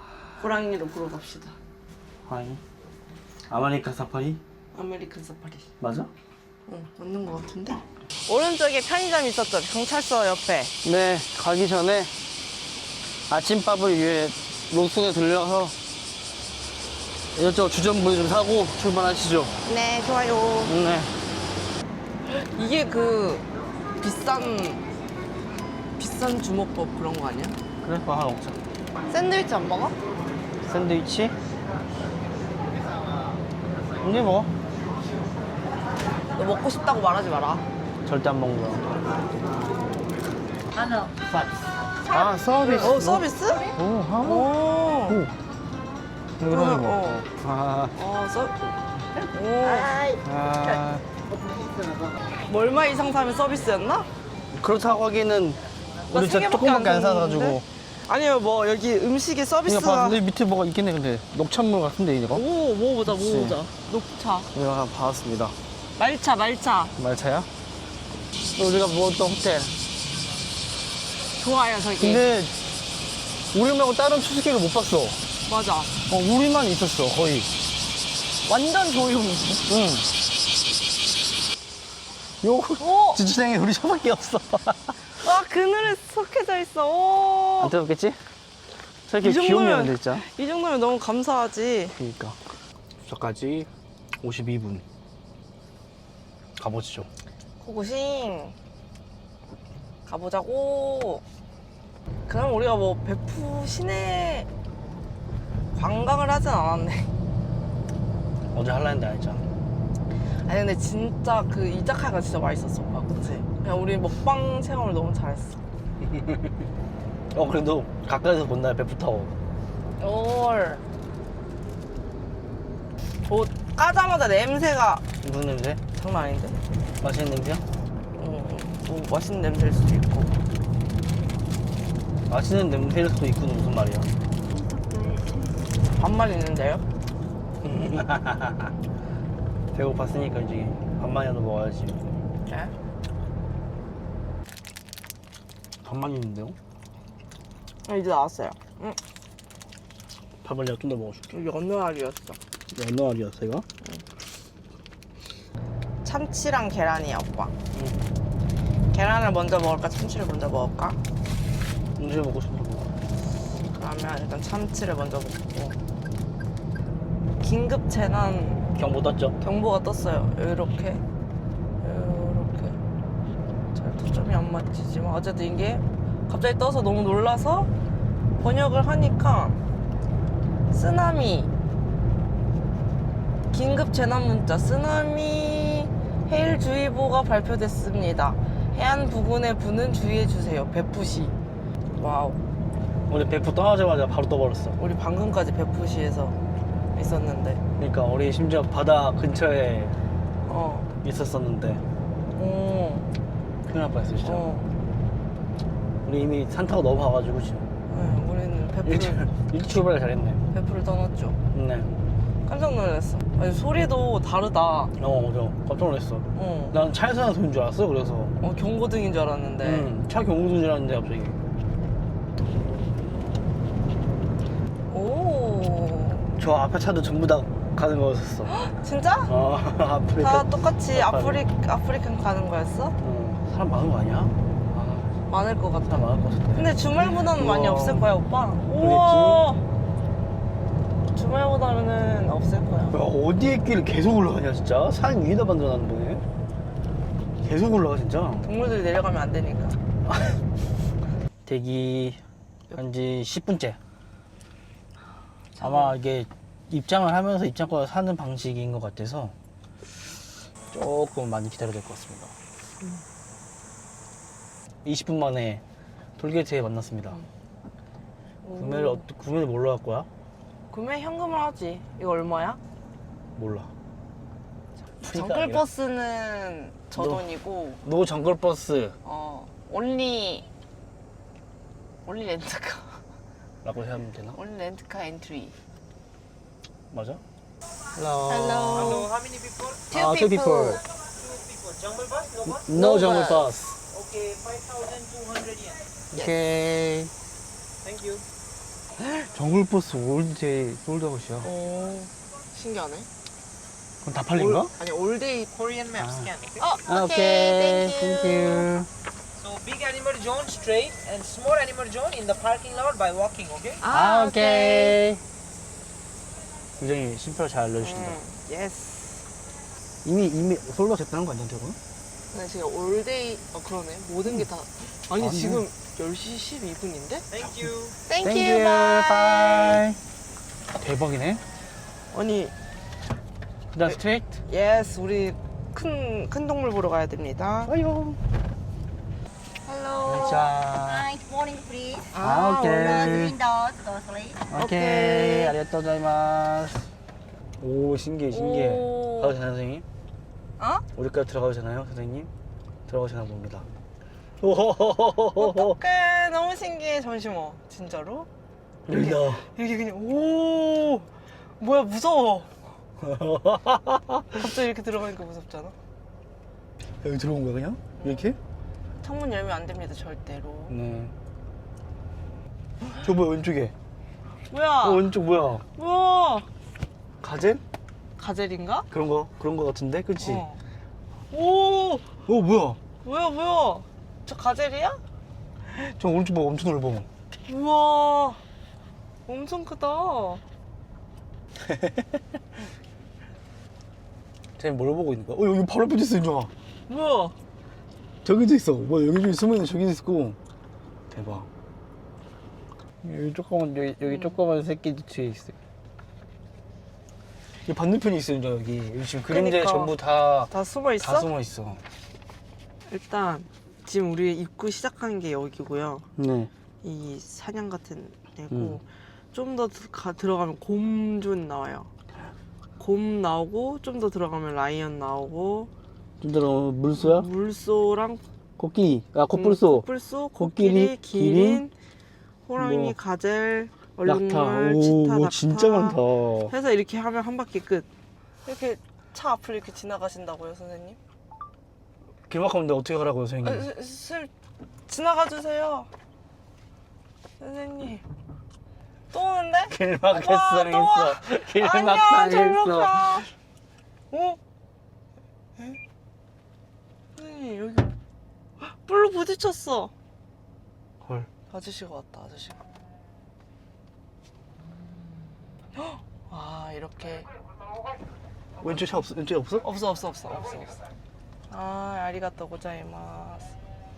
호랑이를 보러 갑시다. 하이. 아메리카 사파리? 아메리칸 사파리. 맞아? 응, 맞는 것 같은데? 오른쪽에 편의점 있었죠? 경찰서 옆에. 네, 가기 전에 아침밥을 위해 로스에 들려서 이것저것 주전부리 좀 사고 출발하시죠. 네, 좋아요. 네. 이게 그 비싼 비싼 주먹밥 그런 거 아니야? 그래, 뭐 하나 먹자. 샌드위치 안 먹어? 샌드위치? 이제 먹어. 너 먹고 싶다고 말하지 마라. 절대 안 먹는 거야. 하나. 아, 서비스. 어, 서비스? 오, 하나. 오. 오. 이런 거. 어. 아, 어, 서. 오. 아. 뭐 얼마 이상 사면 서비스였나? 그렇다고 하기에는 나 우리 세 진짜 개밖에 조금밖에 안안 사가지고. 샀는데? 아니요, 뭐 여기 음식에 이거 봐, 서비스가. 근데 밑에 뭐가 있긴 해, 근데. 녹찬물 같은데, 이거? 오, 먹어보자, 그치. 먹어보자. 녹차. 이거 하나 봐왔습니다. 말차, 말차. 말차야? 또 우리가 먹었던 호텔. 좋아요, 저기. 근데 우리 말고 다른 수수께를 못 봤어. 맞아. 어, 우리만 있었어, 거의. 완전 조용. 응. 요 오! 주차장에 우리 저밖에 없어. 와, 그늘에 석해져 있어. 오. 안 뜨겁겠지? 저렇게 이 정도면- 진짜. 이 정도면 너무 감사하지. 그니까. 저까지 52분. 가보시죠. 고고싱. 가보자고. 그럼 우리가 뭐 베푸 시내 관광을 하진 않았네. 어제 할라 했는데 안 했잖아. 아니 근데 진짜 그 이자카가 진짜 맛있었어 오빠 그치? 그냥 우리 먹방 체험을 너무 잘했어 어, 그래도 가까이서 본다, 배부터. 올. 오, 까자마자 냄새가 무슨 냄새? 장난 아닌데? 맛있는 냄새야? 음, 뭐 맛있는 냄새일 수도 있고 맛있는 냄새일 수도 있고 무슨 말이야? 반말 있는데요? 배고팠으니까 이제 반만이라도 먹어야지. 네? 반만 있는데요? 아, 이제 나왔어요 응, 밥을 내가 좀 더 먹어줄게. 여기 어느 알이었어 어느 알이었어, 이거? 참치랑 계란이야 오빠 계란을 먼저 먹을까 참치를 먼저 먹을까? 언제 먹고 싶어? 그러면 일단 참치를 먼저 먹고 긴급 재난 경보 떴죠? 경보가 떴어요. 이렇게 이렇게 잘 초점이 안 맞히지만 어쨌든 이게 갑자기 떠서 너무 놀라서 번역을 하니까 쓰나미 긴급 재난 문자 쓰나미 해일주의보가 발표됐습니다. 해안 부근에 부는 주의해 주세요. 배푸시. 와우. 우리 배프 떠나자마자 바로 떠버렸어. 우리 방금까지 배푸시에서 있었는데. 그러니까 우리 심지어 바다 근처에 어. 있었었는데 오. 큰일 날 뻔했어, 진짜. 어. 우리 이미 산 타고 넘어가가지고 지금 네, 우리는 일찍, 배프를 일찍 출발을 잘했네. 배프를 떠났죠. 네. 깜짝 놀랐어. 아니 소리도 다르다. 어, 맞아. 깜짝 놀랐어. 어. 난 차에서 나는 소리인 줄 알았어, 그래서. 어 경고등인 줄 알았는데. 응, 차 경고등 줄 알았는데 갑자기. 오. 저 앞에 차도 전부 다 가는 거였었어. 진짜? 어, 앞에. 다 똑같이 아프리- 아프리 아프리칸 가는 거였어? 어, 사람 많은 거 아니야? 아, 많을 것 같아. 사람 많을 것 같은데. 근데 주말보다는 많이 우와. 없을 거야 오빠. 우와. 주말보다는 없을 거야. 야, 어디에 길을 계속 올라가냐, 진짜? 산 위에다 만들어놨는 거네. 계속 올라가, 진짜. 동물들이 내려가면 안 되니까. 대기 한 지 10분째. 아마 이게 입장을 하면서 입장권을 사는 방식인 것 같아서 조금 많이 기다려야 될 것 같습니다. 20분 만에 톨게이트에 만났습니다. 구매를, 어, 구매를 뭘로 할 거야? 구매 현금을 하지. 이거 얼마야? 몰라. 정글 버스는 저 너- 돈이고 노 정글 버스라고 어 온리 온리 렌트카 하면 되나? 온리 렌트카 엔트리 맞아? Hello. Hello. How many people? Ah, two people. People. Jungle bus? No bus? No No jungle bus. bus. Okay, 5,200 yen. Okay. Thank you. 정글버스 올데이 솔드아웃이야. 오 신기하네. 그럼 다 팔린가? 올- 아니 올데이 Korean map Ah. scan. Okay. 어 아, 오케이. 땡큐. So big animal zone straight and small animal zone in the parking lot by walking. Okay. 아, 오케이. 굉장히 심표를 잘 알려주신다. 음, 예스. 이미, 이미 솔드아웃 됐다는 거 아니야, 저거? 네, 제가 올데이 어 그러네. 모든 게 다 아니 아니네. 지금 10시 12분인데? Thank you. 땡큐 바이. 바이. 대박이네. 아니 그 다음 스트레이트. 예스 우리 큰 큰 동물 보러 가야 됩니다. 아유. Hello. 자. Morning, please. 아, 오케이. Doors, door please. 오케이. 오케이. 아리가또 고자이마스. 오, 신기해, 신기해. 오. 가도 되나요, 선생님? 어? 우리까지 들어가도 되나요, 선생님? 들어가도 되나 봅니다. 오호호호호호. 어떡해 너무 신기해 잠시만 진짜로? 여기다. 이렇게 그냥 오 뭐야 무서워 갑자기 이렇게 들어가니까 무섭잖아 여기 들어온 거야, 그냥? 이렇게? 창문 열면 안 됩니다 절대로 네. 저 뭐야, 왼쪽에? 뭐야 어, 왼쪽 뭐야? 뭐야 가젤? 가젤인가? 그런 거, 그런 거 같은데? 그치? 어. 오 어, 뭐야? 뭐야 뭐야 저 가젤이야? 저 오른쪽 봐, 엄청 넓어. 우와 엄청 크다 쟤는 뭘 보고 있는 거야? 어, 여기 바로 앞에 있어, 윤정아. 뭐야 저기도 있어. 뭐야, 여기 저기 숨어있는 저기도 있고. 대박. 여기 조그만, 여기, 여기 조그만 새끼도 뒤에 있어. 이 반대편에 있어, 윤정아, 여기. 여기 지금 그림자에 그러니까. 전부 다, 다 숨어 있어? 다 숨어 있어. 일단 지금 우리 입구 시작한 게 여기고요 네. 이 사냥 같은 데고 음. 좀더 들어가면 곰존 나와요. 곰 나오고 좀 더 들어가면 라이언 나오고 좀 더, 물소야? 물소랑 코끼리. 아, 코뿔소. 코뿔소, 코끼리, 코끼리, 기린, 뭐, 호랑이, 가젤, 낙타. 얼룩말, 오, 치타, 뭐 낙타. 진짜 많다. 해서 이렇게 하면 한 바퀴 끝. 이렇게 차 앞을 이렇게 지나가신다고요, 선생님? 길막하면 어떻게 가라고요, 선생님? 아, 스- 스- 지나가 주세요. 선생님. 또 오는데? 길막 와, 햇살이 또 와. 있어. 길막 아니야, 당했어. 절로 가. 어? 에? 선생님, 여기 뿔로 부딪혔어. 헐. 아저씨가 왔다, 아저씨가. 헉! 아, 이렇게. 왼쪽 차 없어? 왼쪽에 없어? 없어, 없어, 없어, 없어, 없어. 아, 아리가또 고자이마스.